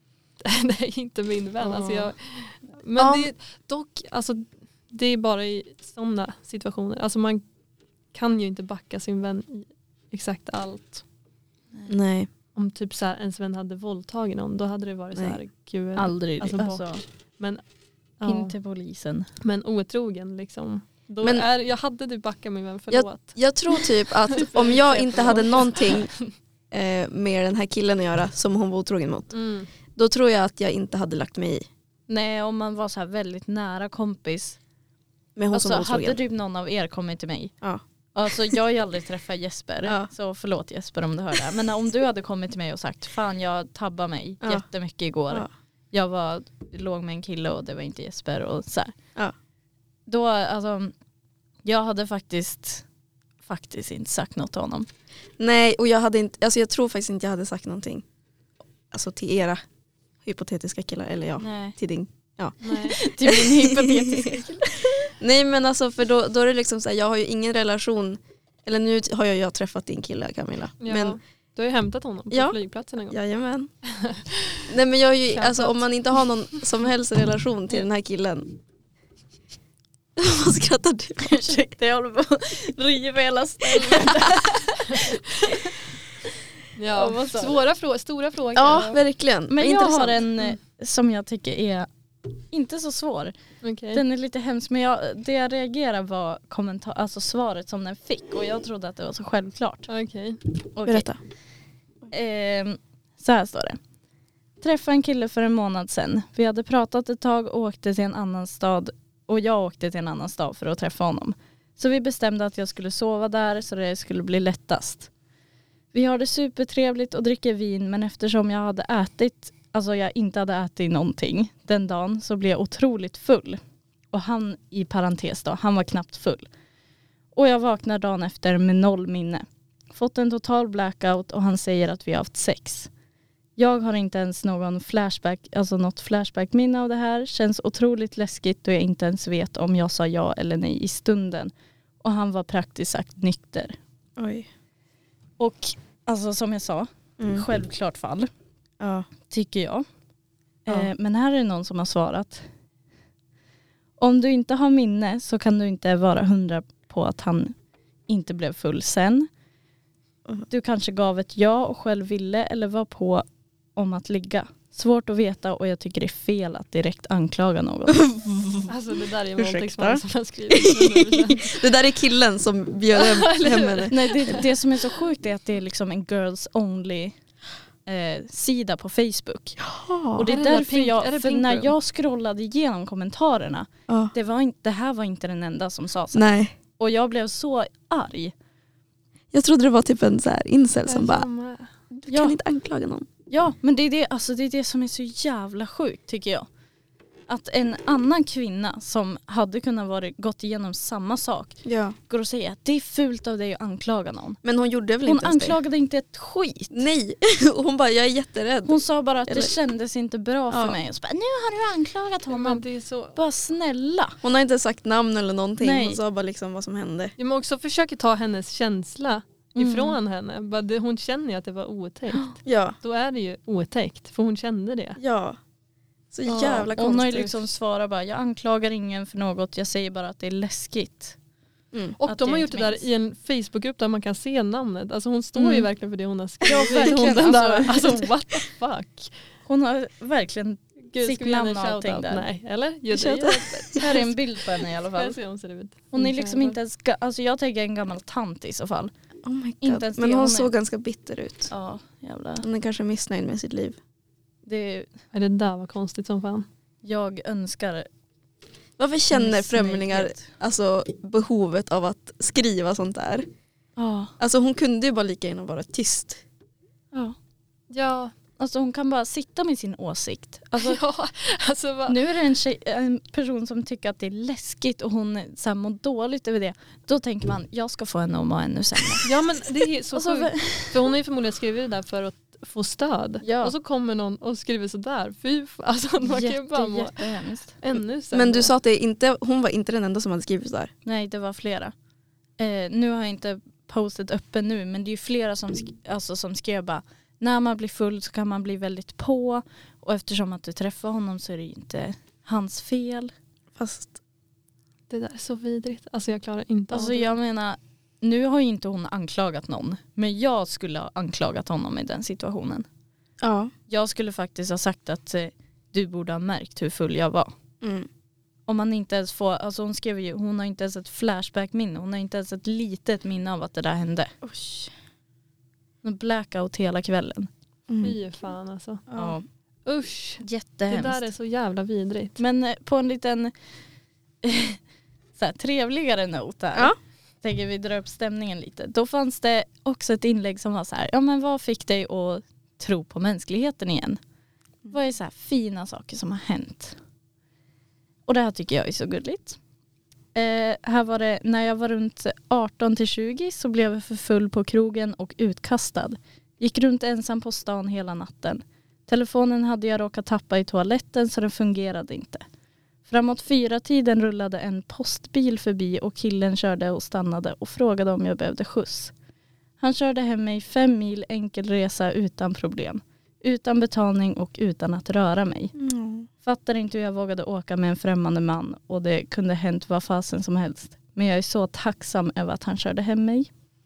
det är inte min vän. Alltså, jag, men Ja. det, dock, alltså, det är bara i sådana situationer. Alltså, man kan ju inte backa sin vän i exakt allt. nej. Om typ så här, ens vän hade våldtagit någon, då hade det varit så här, gud. Aldrig. Alltså, Alltså, ja. Inte polisen. Men otrogen liksom. Då Men- är, jag hade du backat min vän, förlåt. Jag tror typ att om jag inte hade någonting eh, med den här killen att göra som hon var otrogen mot. Mm. Då tror jag att jag inte hade lagt mig i Nej om man var så här väldigt nära kompis. med hon Alltså som var otrogen. hade typ någon av er kommit till mig. Ja. Alltså jag har ju aldrig träffat Jesper. Ja. Så förlåt Jesper om du hör det här. Men om du hade kommit till mig och sagt fan jag tabbade mig Ja. jättemycket igår. Ja. Jag var, låg med en kille och det var inte Jesper och så här. Ja. Då alltså jag hade faktiskt faktiskt inte sagt något till honom. Nej och jag hade inte, alltså jag tror faktiskt inte jag hade sagt någonting. Alltså till era hypotetiska killar eller ja, Nej. till din. Nej. Till min hypotetiska kille. Nej men alltså för då, då är det liksom så här, jag har ju ingen relation, eller nu har jag, jag har träffat din kille Camilla. Ja. Men du har ju hämtat honom på Ja. flygplatsen en gång. jajamän. Nej men jag har ju, Kämpat. alltså om man inte har någon som helst relation till den här killen. Vad skrattar du Ursäkta jag håller på att riva hela stället. Ja, Ja, vad sa du? svåra frågor, stora frågor. Ja verkligen. Vad Men jag har intressant. en eh, som jag tycker är inte så svår. Okej. Den är lite hemsk men jag, det jag reagerade var kommentar, alltså svaret som den fick och jag trodde att det var så självklart. Okej. Okej. Berätta. Ehm, så här står det. Träffade en kille för en månad sedan. Vi hade pratat ett tag och åkte till en annan stad och jag åkte till en annan stad för att träffa honom. Så vi bestämde att jag skulle sova där så det skulle bli lättast. Vi har det supertrevligt och dricker vin men eftersom jag hade ätit, alltså jag inte hade ätit någonting den dagen så blev jag otroligt full. Och han, i parentes då, han var knappt full. Och jag vaknar dagen efter med noll minne fått en total blackout och han säger att vi har haft sex. Jag har inte ens någon flashback, alltså något flashbackminne av det här. Känns otroligt läskigt då jag inte ens vet om jag sa ja eller nej i stunden. Och han var praktiskt sagt nykter. Oj. Och alltså som jag sa, Mm. självklart fall Ja. tycker jag. Ja. Eh, men här är det någon som har svarat. Om du inte har minne så kan du inte vara hundra på att han inte blev full sen. Mm. Mhm. Du kanske gav ett ja och själv ville eller var på om att ligga. Svårt att veta och jag tycker det är fel att direkt anklaga någon. Alltså det där är en Ursäkta. våldtäktsman som har skrivit. Det där är killen som bjöd hem, hem henne. Nej, det, det som är så sjukt är att det är liksom en girls only eh, sida på Facebook. och det är, Är det där därför pink- jag, är det för pink när room? jag scrollade igenom kommentarerna Ja. det, var inte, det här var inte den enda som sa så. Nej. Och jag blev så arg. Jag trodde det var typ en så här incel Alltså, som bara, du Ja. kan inte anklaga någon. Ja, men det är det, alltså det är det som är så jävla sjukt tycker jag. Att en annan kvinna som hade kunnat vara, gått igenom samma sak Ja. går och säger att det är fult av dig att anklaga någon. Men hon gjorde väl Hon inte ens anklagade inte ett skit. det? Nej, Och hon bara jag är jätterädd. Hon sa bara att Eller- det kändes inte bra för Ja. mig. Och så bara, nu har du anklagat Men honom. det är så. Bara snälla. Hon har inte sagt namn eller någonting, Nej. hon sa bara liksom vad som hände. Jag också försöker ta hennes känsla Mm. ifrån henne. Bara det- Hon känner ju att det var otäckt. Ja, Då är det ju otäckt för hon kände det. ja. Så Ja, jävla Hon har ju konstigt. liksom svarat bara, jag anklagar ingen för något. Jag säger bara att det är läskigt. Mm. Och Att de jag har gjort inte det där minns. i en Facebookgrupp där man kan se namnet. Alltså hon står ju Mm. verkligen för det hon har skrivit. verkligen. Hon den där, Alltså- alltså what the fuck. Hon har verkligen Gud, Sitt ska vi göra en namn och allting shoutout? där. Nej, eller? Jo, det Shoutout. gör Här är en bild på henne i alla jag. Jag fall. ser hur hon ser ut. Mm. Hon är liksom inte ens, ga- alltså jag tänker en gammal tant i så fall. Oh my God. Inte ens det Men hon hon är. såg ganska bitter ut. Ja, jävlar. Hon är kanske missnöjd med sitt liv. Det är, Ja, Det där var konstigt som fan. Jag önskar Varför känner min främlingar snällhet. alltså, behovet av att skriva sånt där? Ja. Alltså hon kunde ju bara lika gärna vara tyst. ja. Ja, Alltså hon kan bara sitta med sin åsikt. Alltså, ja. Alltså, va? nu är det en, tjej, en person som tycker att det är läskigt och hon så här, mår dåligt över det. Då tänker man, jag ska få henne att må ännu sämre. ja men det är så Alltså, sjukt. För hon har ju förmodligen skrivit det där för att få stöd. Ja. Och så kommer någon och skriver sådär. Fy fan. Alltså, man kan ju bara jätte, må jättehemskt. ännu sämre. Men du sa att det inte, hon var inte den enda som hade skrivit sådär. Nej, det var flera. Eh, nu har jag inte postet öppen nu, men det är ju flera som, sk- alltså, som skrev bara när man blir full så kan man bli väldigt på och eftersom att du träffar honom så är det ju inte hans fel. Fast det där är så vidrigt. Alltså jag klarar inte Alltså av det. jag menar, nu har ju inte hon anklagat någon, men jag skulle ha anklagat honom i den situationen. ja. Jag skulle faktiskt ha sagt att eh, du borde ha märkt hur full jag var. Mm. Om man inte ens får, alltså hon skrev ju, hon har inte ens ett flashback-minne, hon har inte ens ett litet minne av att det där hände. Hon blackout hela kvällen. Mm. Fy fan alltså. Ja. Usch. Det Jättehemskt. där är så jävla vidrigt. Men eh, på en liten så här, trevligare not här, Ja. tänker vi dra upp stämningen lite. Då fanns det också ett inlägg som var så här, ja men vad fick dig att tro på mänskligheten igen? Vad är så här fina saker som har hänt? Och det här tycker jag är så gulligt. Eh, här var det, när jag var runt 18 till 20 så blev jag för full på krogen och utkastad. Gick runt ensam på stan hela natten. Telefonen hade jag råkat tappa i toaletten så den fungerade inte. Framåt fyra tiden rullade en postbil förbi och killen körde och stannade och frågade om jag behövde skjuts. Han körde hem mig fem mil enkel resa utan problem. Utan betalning och utan att röra mig. Mm. Fattar inte hur jag vågade åka med en främmande man och det kunde hänt vad fasen som helst. Men jag är så tacksam över att han körde hem mig.